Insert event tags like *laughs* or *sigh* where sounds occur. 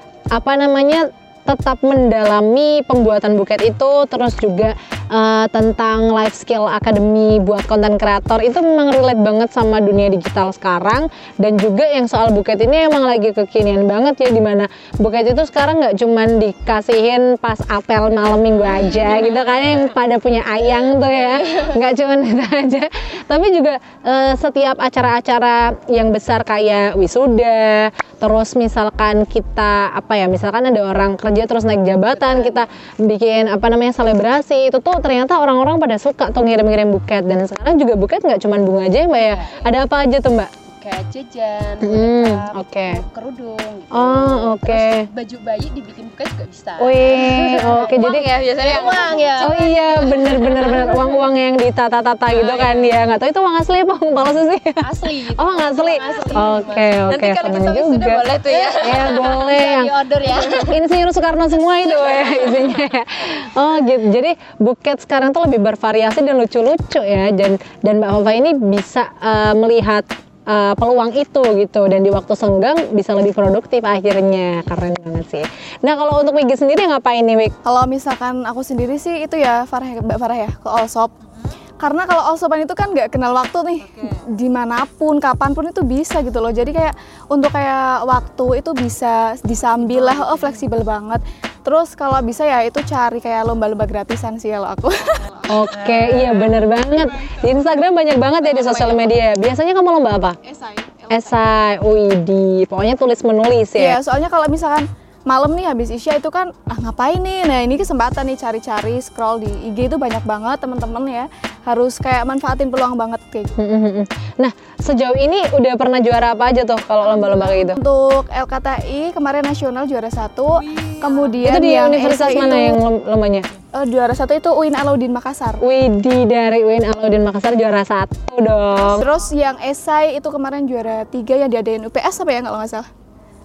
apa namanya tetap mendalami pembuatan buket itu, terus juga eh, tentang life skill academy buat konten kreator. Itu memang relate banget sama dunia digital sekarang. Dan juga yang soal buket ini emang lagi kekinian banget ya di mana buket itu sekarang nggak cuman dikasihin pas apel malam minggu aja gitu kan yang pada punya ayang tuh ya. Nggak cuman itu aja. Tapi juga eh, setiap acara-acara yang besar kayak wisuda terus misalkan kita apa ya misalkan ada orang kerja terus naik jabatan kita bikin apa namanya selebrasi itu tuh ternyata orang-orang pada suka tuh ngirim-ngirim buket. Dan sekarang juga buket nggak cuma bunga aja ya mbak ya? Ada apa aja tuh mbak kayak jajan, Hmm, boneka, oke. kerudung gitu. Oh, oke. Terus baju bayi dibikin buket juga bisa. Wih, *laughs* oke jadi ya biasanya uang ya. Oh iya, bener bener bener uang-uang yang ditata-tata gitu kan ya. Nggak tahu itu uang asli apa uang palsu sih? Asli gitu. *laughs* Oh, nggak asli. Uang asli, Oke, oke, nanti kalau kita juga. boleh tuh ya *laughs* Ya boleh yang Di order ya. Insinyur Soekarno semua itu ya isinya ya. Oh gitu. Jadi buket sekarang tuh lebih bervariasi dan lucu-lucu ya. Dan dan Mbak Hova ini bisa eh, melihat eh, peluang itu gitu dan di waktu senggang bisa lebih produktif akhirnya. Keren banget sih. Nah kalau untuk Wigi sendiri ngapain nih Wig? Kalau misalkan aku sendiri sih itu ya Farah Mbak Farah ya ke all shop. Karena kalau all shopan itu kan nggak kenal waktu nih, di mana pun, kapan pun itu bisa gitu loh. Jadi kayak untuk kayak waktu itu bisa disambil lah, oh fleksibel banget. Terus kalau bisa ya itu cari kayak lomba-lomba gratisan sih kalau aku. *laughs* Oke, iya bener banget. Di Instagram banyak banget ya di sosial media. Biasanya kamu lomba apa? Esai. Esai, Widi. Pokoknya tulis menulis Iya, ya. soalnya kalau misalkan malam nih habis isya itu kan ah ngapain nih nah ini kesempatan nih cari-cari scroll di IG itu banyak banget teman-teman ya harus kayak manfaatin peluang banget kayak gitu. Nah, sejauh ini udah pernah juara apa aja tuh kalau lomba-lomba kayak gitu? Untuk LKTI kemarin nasional juara satu, kemudian Itu di yang universitas esai mana itu, yang lom- lombanya? eh, juara satu itu UIN Alauddin Makassar. Widi dari UIN Alauddin Makassar juara satu dong. Terus yang esai itu kemarin juara tiga yang diadain UPS apa ya kalau nggak salah?